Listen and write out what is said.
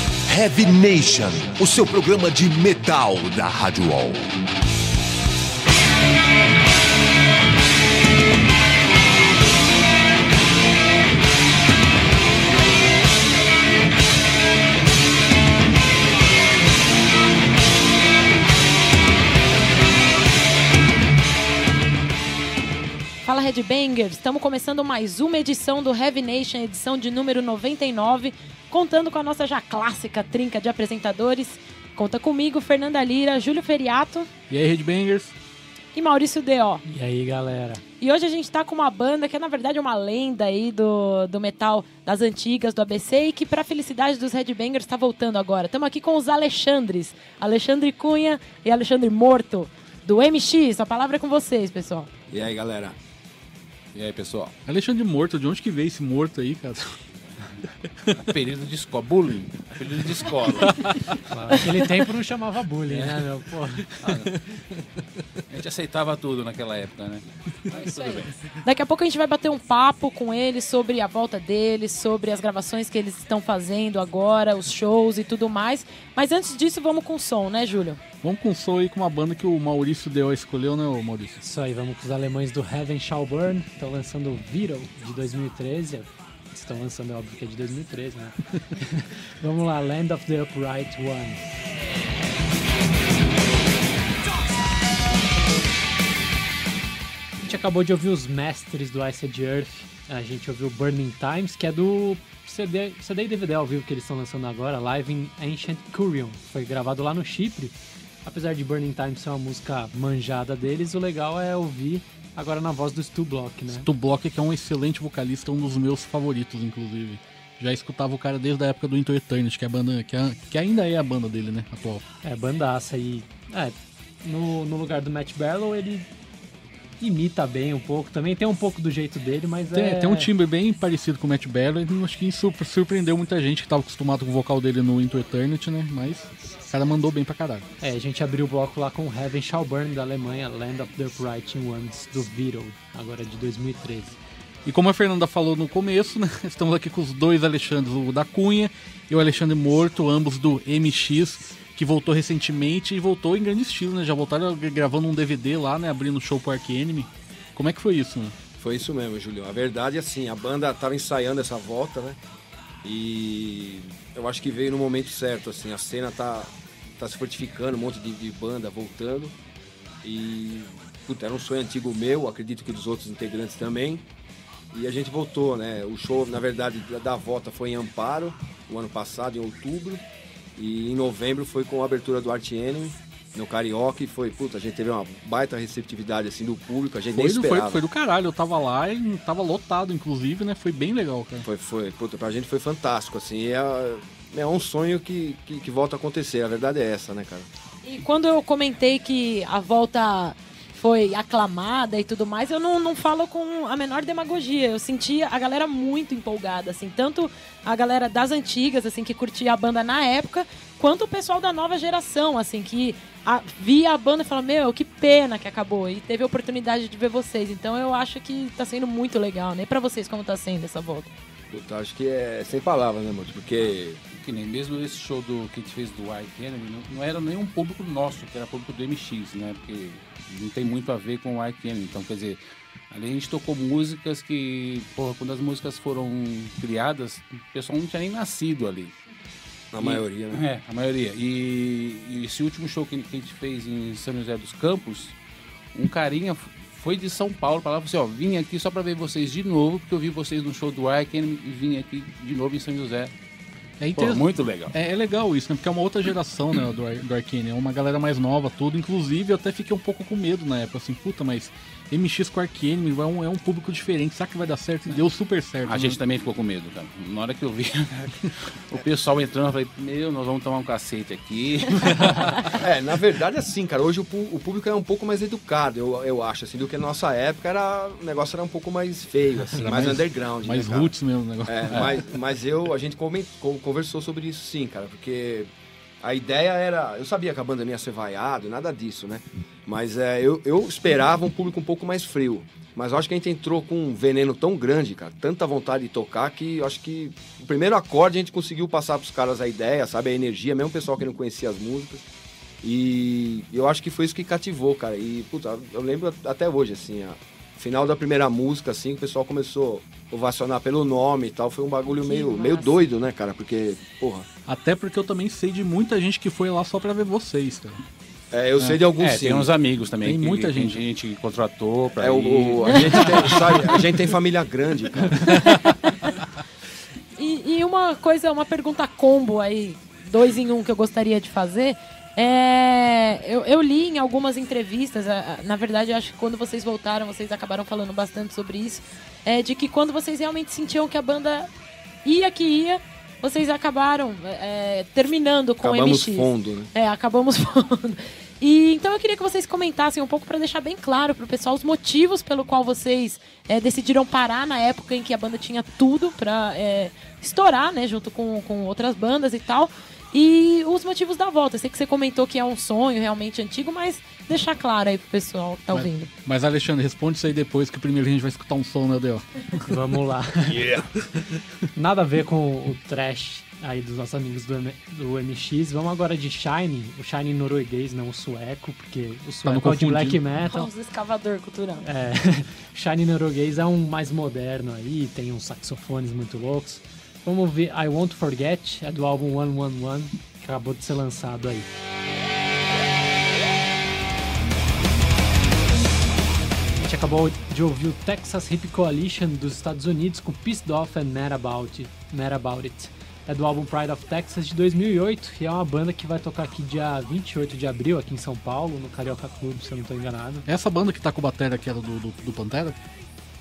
Heavy Nation, o seu programa de metal da Rádio Wall. Fala Headbangers, estamos começando mais uma edição do Heavy Nation, edição de número 99, contando com a nossa já clássica trinca de apresentadores. Conta comigo, Fernanda Lira, Júlio Feriato E aí, Headbangers? e Maurício D.O. E aí, galera? E hoje a gente tá com uma banda que é, na verdade, uma lenda aí do, do metal das antigas, do ABC, e que, pra felicidade dos Headbangers, tá voltando agora. Estamos aqui com os Alexandres, Alexandre Cunha e Alexandre Morto, do MX. A palavra é com vocês, pessoal. E aí, galera? E aí, pessoal? Alexandre Morto, de onde que veio esse morto aí, cara? Apelido de escola. Bullying. Apelido de escola. Naquele tempo não chamava bullying, né, meu? Pô. A gente aceitava tudo naquela época, né? Mas tudo bem. Daqui a pouco a gente vai bater um papo com eles sobre a volta deles, sobre as gravações que eles estão fazendo agora, os shows e tudo mais. Mas antes disso, vamos com o som, né, Júlio? Vamos com som aí com uma banda que o Maurício deu escolheu, né, Maurício? Isso aí, vamos com os alemães do Heaven Shall Burn. Estão lançando o Viral de 2013. Estão lançando, é óbvio que é de 2013, né? vamos lá, Land of the Upright Ones. Gente acabou de ouvir os mestres do Ice Age Earth. A gente ouviu Burning Times, que é do CD, CD e DVD ao vivo que eles estão lançando agora, Live in Ancient Curium. Foi gravado lá no Chipre. Apesar de Burning Times ser uma música manjada deles, o legal é ouvir agora na voz do Stu Block, né? Tu Block, que é um excelente vocalista, um dos meus favoritos, inclusive. Já escutava o cara desde a época do Into Eternity, que, é a banda, que, é- que ainda é a banda dele, né, atual. É, bandaça. E, é, no, no lugar do Matt Barlow, ele imita bem um pouco. Também tem um pouco do jeito dele, mas Tem, é... tem um timbre bem parecido com o Matt Bello, e acho que surpre- surpreendeu muita gente que estava acostumado com o vocal dele no Into Eternity, né, mas o cara mandou bem pra caralho. É, a gente abriu o bloco lá com Heaven Shall Burn da Alemanha, Land of the Upright Ones do Beatle, agora de 2013. E como a Fernanda falou no começo, né, estamos aqui com os dois Alexandres, o da Cunha e o Alexandre Morto, ambos do MX, que voltou recentemente e voltou em grande estilo, né? Já voltaram gravando um DVD lá, né? Abrindo show pro Ark Enemy. Como é que foi isso, né? Foi isso mesmo, Julião. A verdade é assim, a banda tava ensaiando essa volta, né? E eu acho que veio no momento certo, assim. A cena tá, tá se fortificando, um monte de, de banda voltando. E, puta, era um sonho antigo meu, acredito que dos outros integrantes também. E a gente voltou, né? O show, na verdade, da, volta foi em Amparo, o ano passado, em outubro. E em novembro foi com a abertura do Art Enemy, no Carioca. E foi, puta, a gente teve uma baita receptividade, assim, do público. A gente Foi, nem esperava. foi, foi do caralho, eu tava lá e tava lotado, inclusive, né? Foi bem legal, cara. Foi, foi, puta, pra gente foi fantástico, assim, é, é um sonho que, que, que volta a acontecer, a verdade é essa, né, cara? E quando eu comentei que a volta foi aclamada e tudo mais, eu não, não falo com a menor demagogia. Eu senti a galera muito empolgada, assim, tanto a galera das antigas, assim, que curtia a banda na época, quanto o pessoal da nova geração, assim, que a- via a banda e falava, meu, que pena que acabou. E teve a oportunidade de ver vocês. Então eu acho que tá sendo muito legal, né? E pra vocês, como tá sendo essa volta? Puta, acho que é sem palavras, né, mano? Porque Que nem mesmo esse show do, que a gente fez do White Enemy, não, não era nenhum público nosso, que era público do MX, né? Porque não tem muito a ver com o White Enemy. Então, quer dizer, ali a gente tocou músicas que, porra, quando as músicas foram criadas, o pessoal não tinha nem nascido ali. a E- maioria, né? É, a maioria. E, e esse último show que, que a gente fez em São José dos Campos, um carinha foi de São Paulo para lá e falou assim, ó, vim aqui só para ver vocês de novo, porque eu vi vocês no show do Ark e vim aqui de novo em São José. É Pô, muito legal. É, é legal isso, né? Porque é uma outra geração, né, do, Ar- do Arcane. É uma galera mais nova, tudo. Inclusive, eu até fiquei um pouco com medo na época, assim, puta, mas MX com Arcane é um, é um público diferente. Será que vai dar certo? Deu super certo. A né? gente também ficou com medo, cara. Na hora que eu vi o pessoal entrando, eu falei, meu, nós vamos tomar um cacete aqui. É, na verdade, assim, cara, hoje o, o público é um pouco mais educado, eu, eu acho, assim, do que na nossa época era, o negócio era um pouco mais feio, assim, Era mais, mais- underground, Mais né, cara? roots mesmo o negócio. É, mas, mas eu, a gente comen- co- conversou sobre isso sim, cara, porque a ideia era. Eu sabia que a banda não ia ser vaiado, nada disso, né? Mas é, eu, eu esperava um público um pouco mais frio. Mas eu acho que a gente entrou com um veneno tão grande, cara, tanta vontade de tocar, que eu acho que o primeiro acorde a gente conseguiu passar pros caras a ideia, sabe, a energia, mesmo o pessoal que não conhecia as músicas. E eu acho que foi isso que cativou, cara. E, puta, eu lembro até hoje, assim, a final da primeira música, assim, o pessoal começou a ovacionar pelo nome e tal. Foi um bagulho Que meio, massa. meio doido, né, cara? Porque, porra, Até porque eu também sei de muita gente que foi lá só pra ver vocês, cara. É, eu sei de alguns É, sim. tem uns amigos também. Tem que- muita que gente. A gente contratou pra É, o, a, gente tem, sabe, a gente tem família grande, cara. E, e uma coisa, uma pergunta combo aí, dois em um que eu gostaria de fazer. É, eu, eu li em algumas entrevistas, na verdade, eu acho que quando vocês voltaram, vocês acabaram falando bastante sobre isso, é, de que quando vocês realmente sentiam que a banda ia que ia, vocês acabaram é, terminando com Acabamos o MX. fundo, né? É, acabamos fundo. E então eu queria que vocês comentassem um pouco para deixar bem claro pro pessoal os motivos pelo qual vocês é, decidiram parar na época em que a banda tinha tudo pra é, estourar, né, junto com, com outras bandas e tal. E os motivos da volta. Eu sei que você comentou que é um sonho realmente antigo, mas deixar claro aí pro pessoal que tá ouvindo. Mas, Alexandre, responde isso aí depois, que primeiro a gente vai escutar um som, né, Del? Vamos lá. Nada a ver com o trash aí dos nossos amigos do, M- do MX. Vamos agora de Shine, o Shine norueguês, não o sueco, porque o não sueco é de black metal. Vamos escavador cultural. É, Shine norueguês é um mais moderno aí, tem uns saxofones muito loucos. Vamos ouvir I Won't Forget, é do álbum 111, que acabou de ser lançado aí. A gente acabou de ouvir o Texas Hip Coalition dos Estados Unidos com Pissed Off and Mad About It. Mad About It. É do álbum Pride of Texas de 2008 e é uma banda que vai tocar aqui dia 28 de abril, aqui em São Paulo, no Carioca Club, se eu não estou enganado. Essa banda que tá com o batera que era do, do, do Pantera?